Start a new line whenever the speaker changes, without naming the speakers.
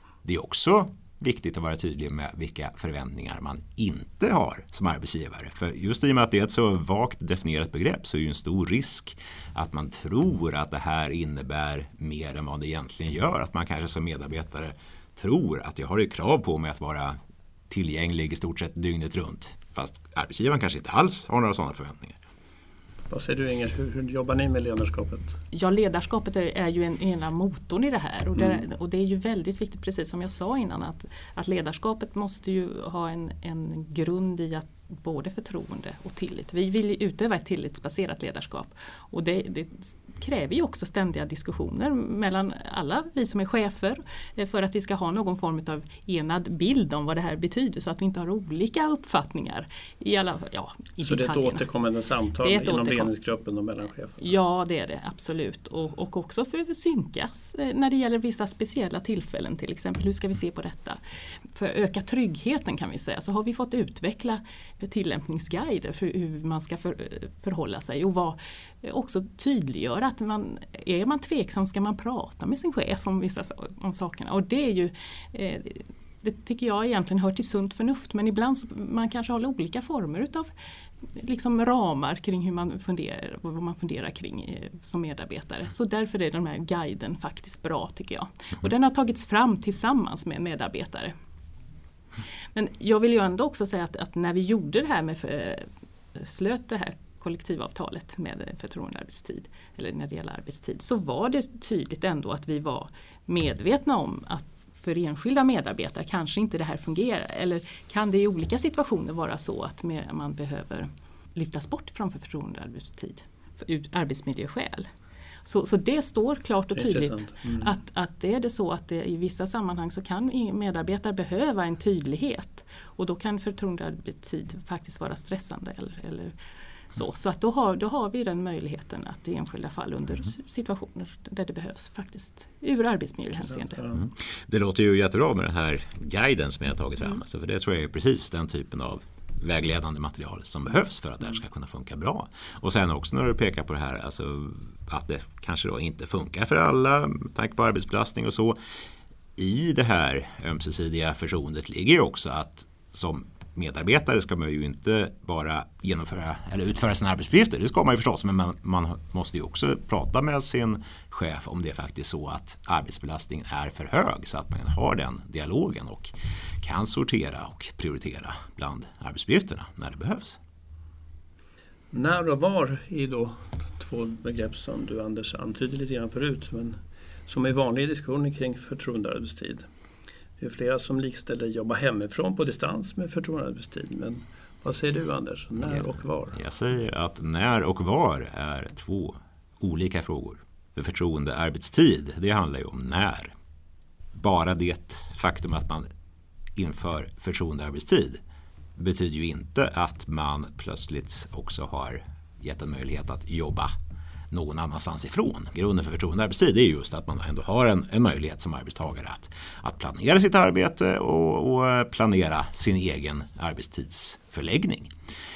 Det är också viktigt att vara tydlig med vilka förväntningar man inte har som arbetsgivare. För just i och med att det är ett så vagt definierat begrepp så är det ju en stor risk att man tror att det här innebär mer än vad det egentligen gör. Att man kanske som medarbetare tror att jag har ju krav på mig att vara tillgänglig i stort sett dygnet runt. Fast arbetsgivaren kanske inte alls har några sådana förväntningar.
Vad säger du Inger, hur, hur, jobbar ni med ledarskapet?
Ja, ledarskapet är, är ju en, ena motorn i det här och det, mm. och det, är ju väldigt viktigt, precis som jag sa innan, att, att ledarskapet måste ju ha en, en grund i att både förtroende och tillit. Vi vill utöva ett tillitsbaserat ledarskap och det, det kräver ju också ständiga diskussioner mellan alla vi som är chefer eh, för att vi ska ha någon form av enad bild om vad det här betyder så att vi inte har olika uppfattningar. I alla, ja, i
så detaljerna. det är ett återkommande samtal ett inom återkom ledningsgruppen och mellan cheferna?
Ja det är det absolut och, och också för att synkas eh, när det gäller vissa speciella tillfällen till exempel. Hur ska vi se på detta? För att öka tryggheten kan vi säga så har vi fått utveckla tillämpningsguider för hur man ska för, förhålla sig och vad, också tydliggöra att man, är man tveksam ska man prata med sin chef om vissa om sakerna. Och det är ju eh, det tycker jag egentligen hör till sunt förnuft men ibland så, man kanske har olika former utav liksom ramar kring hur man funderar, vad man funderar kring eh, som medarbetare. Så därför är den här guiden faktiskt bra tycker jag. Och den har tagits fram tillsammans med medarbetare. Men jag vill ju ändå också säga att, att när vi gjorde det här med för, slöt det här kollektivavtalet med förtroendearbetstid, eller när det gäller arbetstid, så var det tydligt ändå att vi var medvetna om att för enskilda medarbetare kanske inte det här fungerar. Eller kan det i olika situationer vara så att man behöver lyftas bort från förtroendearbetstid för arbetsmiljöskäl. Så, så det står klart och tydligt mm. att, att är det så att det, i vissa sammanhang så kan medarbetare behöva en tydlighet och då kan förtroendearbetstid faktiskt vara stressande eller, eller så, så att då har, då har vi den möjligheten att i enskilda fall under mm. situationer där det behövs faktiskt ur arbetsmiljöhänseende. Mm.
Det låter ju jättebra med den här guiden som jag har tagit fram. Mm. Alltså för det tror jag är precis den typen av vägledande material som behövs för att det här ska kunna funka bra. Och sen också när du pekar på det här alltså att det kanske då inte funkar för alla med tanke på arbetsbelastning och så. I det här ömsesidiga förtroendet ligger ju också att som medarbetare ska man ju inte bara genomföra eller utföra sina arbetsuppgifter. Det ska man ju förstås, men man, man, måste ju också prata med sin chef om det är faktiskt så att arbetsbelastningen är för hög så att man har den dialogen och kan sortera och prioritera bland arbetsuppgifterna när det behövs.
När och var är då två begrepp som du Anders antydde lite grann förut men som är vanliga i diskussioner kring förtroendearbetstid. Det är flera som likställer jobba hemifrån på distans med förtroendearbetstid. Men vad säger du Anders? När och var?
Jag säger att när och var är två olika frågor. För förtroendearbetstid, det handlar ju om när. Bara det faktum att man inför förtroendearbetstid betyder ju inte att man plötsligt också har gett en möjlighet att jobba någon annanstans ifrån. Grunden för förtroendearbetstid är just att man ändå har en, en möjlighet som arbetstagare att, att planera sitt arbete och, och eh, planera sin egen arbetstidsförläggning.